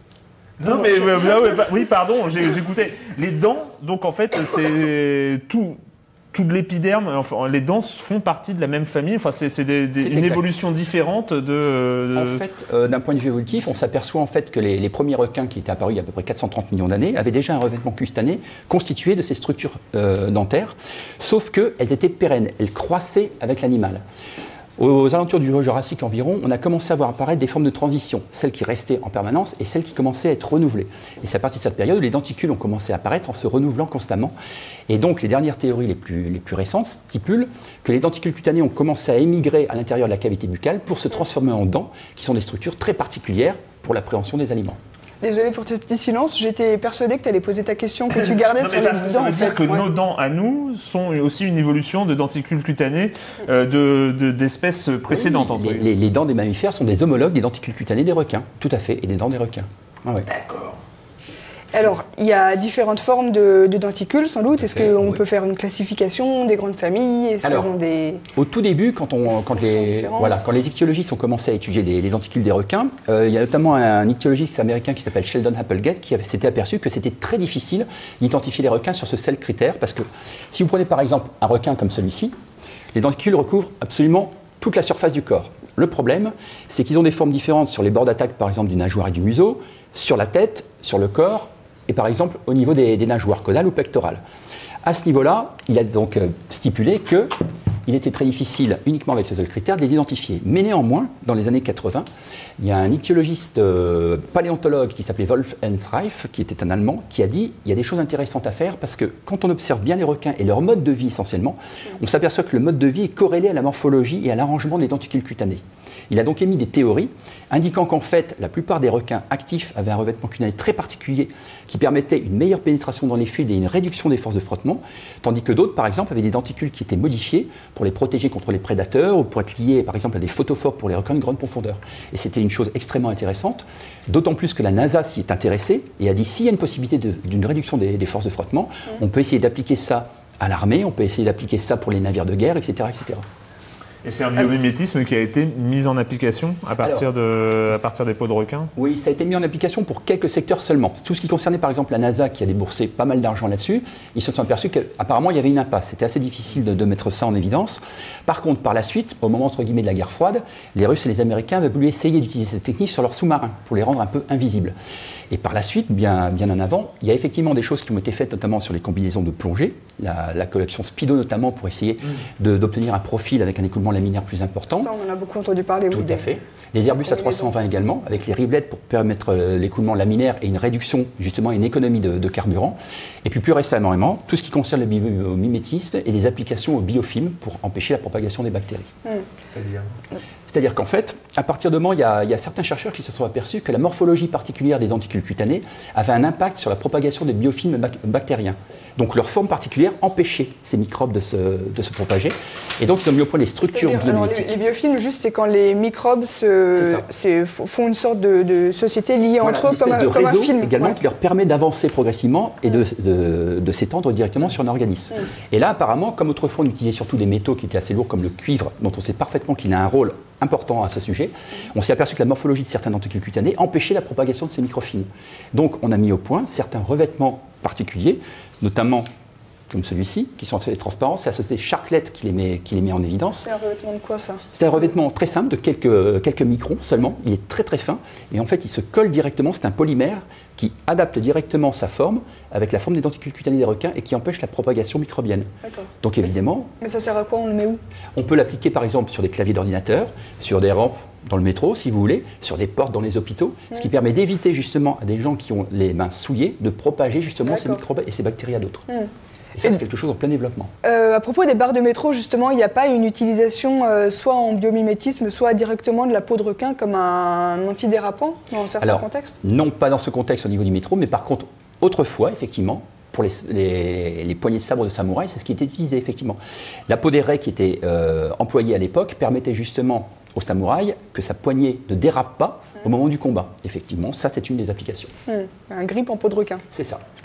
Non, mais ouais, bah, oui, pardon, j'ai- j'écoutais. Les dents, donc en fait, c'est tout, tout de l'épiderme. Enfin, les dents font partie de la même famille. Enfin, c'est une exact. évolution différente de. de- En fait, euh, d'un point de vue évolutif, on s'aperçoit en fait que les, les premiers requins qui étaient apparus il y a à peu près 430 millions d'années avaient déjà un revêtement cutané constitué de ces structures euh, dentaires, sauf qu'elles étaient pérennes, elles croissaient avec l'animal. Aux alentours du Jurassique environ, on a commencé à voir apparaître des formes de transition, celles qui restaient en permanence et celles qui commençaient à être renouvelées. Et c'est à partir de cette période où les denticules ont commencé à apparaître en se renouvelant constamment. Et donc les dernières théories les plus, récentes stipulent que les denticules cutanés ont commencé à émigrer à l'intérieur de la cavité buccale pour se transformer en dents, qui sont des structures très particulières pour l'appréhension des aliments. Désolée pour ce petit silence, j'étais persuadée que tu allais poser ta question que tu gardais Non, sur les dents. ça veut en dire fait. que Ouais. nos dents à nous sont aussi une évolution de denticules cutanés euh, de- de- d'espèces précédentes. les, les- les dents des mammifères sont des homologues des denticules cutanés des requins, tout à fait, et des dents des requins. Ah ouais. Alors, il y a différentes formes de, de denticules, sans doute. Est-ce qu'on oui. peut faire une classification des grandes familles? Est-ce Alors, qu'elles ont des... Au tout début, quand, on, quand, fonctions les, voilà, quand les ichtyologistes ont commencé à étudier les, les denticules des requins, euh, il y a notamment un ichtyologiste américain qui s'appelle Sheldon Applegate qui s'était aperçu que c'était très difficile d'identifier les requins sur ce seul critère, parce que si vous prenez par exemple un requin comme celui-ci, les denticules recouvrent absolument toute la surface du corps. Le problème, c'est qu'ils ont des formes différentes sur les bords d'attaque, par exemple, du nageoire et du museau, sur la tête, sur le corps, et par exemple au niveau des, nageoires caudales ou pectorales. À ce niveau-là, il a donc euh, stipulé que il était très difficile, uniquement avec ce seul critère, de les identifier. Mais néanmoins, dans les années 80, il y a un ichtyologiste euh, paléontologue qui s'appelait Wolf Hensreif, qui était un Allemand, qui a dit il y a des choses intéressantes à faire parce que quand on observe bien les requins et leur mode de vie essentiellement, on s'aperçoit que le mode de vie est corrélé à la morphologie et à l'arrangement des denticules cutanés. Il a donc émis des théories indiquant qu'en fait, la plupart des requins actifs avaient un revêtement cutané très particulier qui permettait une meilleure pénétration dans les fluides et une réduction des forces de frottement, tandis que d'autres, par exemple, avaient des denticules qui étaient modifiés pour les protéger contre les prédateurs ou pour être liés, par exemple, à des photophores pour les requins de grande profondeur. Et c'était une chose extrêmement intéressante, d'autant plus que la NASA s'y est intéressée et a dit s'il y a une possibilité d'une réduction des, des forces de frottement, on peut essayer d'appliquer ça à l'armée, on peut essayer d'appliquer ça pour les navires de guerre, etc. etc. Et c'est un biomimétisme qui a été mis en application à partir, de, à partir des peaux de requin Oui, ça a été mis en application pour quelques secteurs seulement. Tout ce qui concernait par exemple la NASA qui a déboursé pas mal d'argent là-dessus, ils se sont aperçus qu'apparemment il y avait une impasse. C'était assez difficile de, de mettre ça en évidence. Par contre, par la suite, au moment entre guillemets de la guerre froide, les Russes et les Américains avaient voulu essayer d'utiliser cette technique sur leurs sous-marins pour les rendre un peu invisibles. Et par la suite, bien, bien en avant, il y a effectivement des choses qui ont été faites, notamment sur les combinaisons de plongée, la, la collection Speedo notamment, pour essayer de- d'obtenir un profil avec un écoulement laminaire plus important. Ça, on en a beaucoup entendu parler. Tout oui, à des- fait. Les Airbus combinaisons. A320 également, avec les riblettes pour permettre euh, l'écoulement laminaire et une réduction, justement, une économie de, de carburant. Et puis plus récemment, tout ce qui concerne le biomimétisme et les applications au biofilm pour empêcher la propagation des bactéries. C'est-à-dire C'est-à-dire qu'en fait, à partir de moment, il y, a, il y a certains chercheurs qui se sont aperçus que la morphologie particulière des denticules cutanés avait un impact sur la propagation des biofilms bac- bactériens. Donc leur forme particulière empêchait ces microbes de se, de se propager. Et donc ils ont mis au point des structures alors, les, les biofilms, juste, c'est quand les microbes se, font une sorte de, de société liée Voilà, entre eux comme, un, de comme un réseau film. également Ouais. qui leur permet d'avancer progressivement et de, de- de s'étendre directement sur un organisme. Et là, apparemment, comme autrefois on utilisait surtout des métaux qui étaient assez lourds comme le cuivre, dont on sait parfaitement qu'il a un rôle important à ce sujet, on s'est aperçu que la morphologie de certains denticules cutanés empêchait la propagation de ces microfilms. Donc on a mis au point certains revêtements particuliers, notamment comme celui-ci, qui sont assez transparents. C'est la société Charclette qui les met, qui les met en évidence. C'est un revêtement de quoi ça? C'est un revêtement très simple de quelques, quelques microns seulement. Il est très très fin et en fait il se colle directement. C'est un polymère qui adapte directement sa forme avec la forme des denticules cutanés des requins et qui empêche la propagation microbienne. D'accord. Donc évidemment, Mais ça sert à quoi? On le met où? On peut l'appliquer par exemple sur des claviers d'ordinateur, sur des rampes dans le métro si vous voulez, sur des portes dans les hôpitaux, ce qui permet d'éviter justement à des gens qui ont les mains souillées de propager justement ces microbes et ces bactéries à d'autres. Et ça c'est quelque chose en plein développement. Euh, à propos des barres de métro, justement, il n'y a pas une utilisation euh, soit en biomimétisme, soit directement de la peau de requin comme un antidérapant dans certains Alors, contextes Non, pas dans ce contexte au niveau du métro, mais par contre, autrefois, effectivement, pour les, les- les poignées de sabre de samouraï, c'est ce qui était utilisé, effectivement. La peau des raies qui était euh, employée à l'époque permettait justement au samouraï que sa poignée ne dérape pas au moment du combat. Effectivement, ça, c'est une des applications. Hmm. Un grip en peau de requin. C'est ça.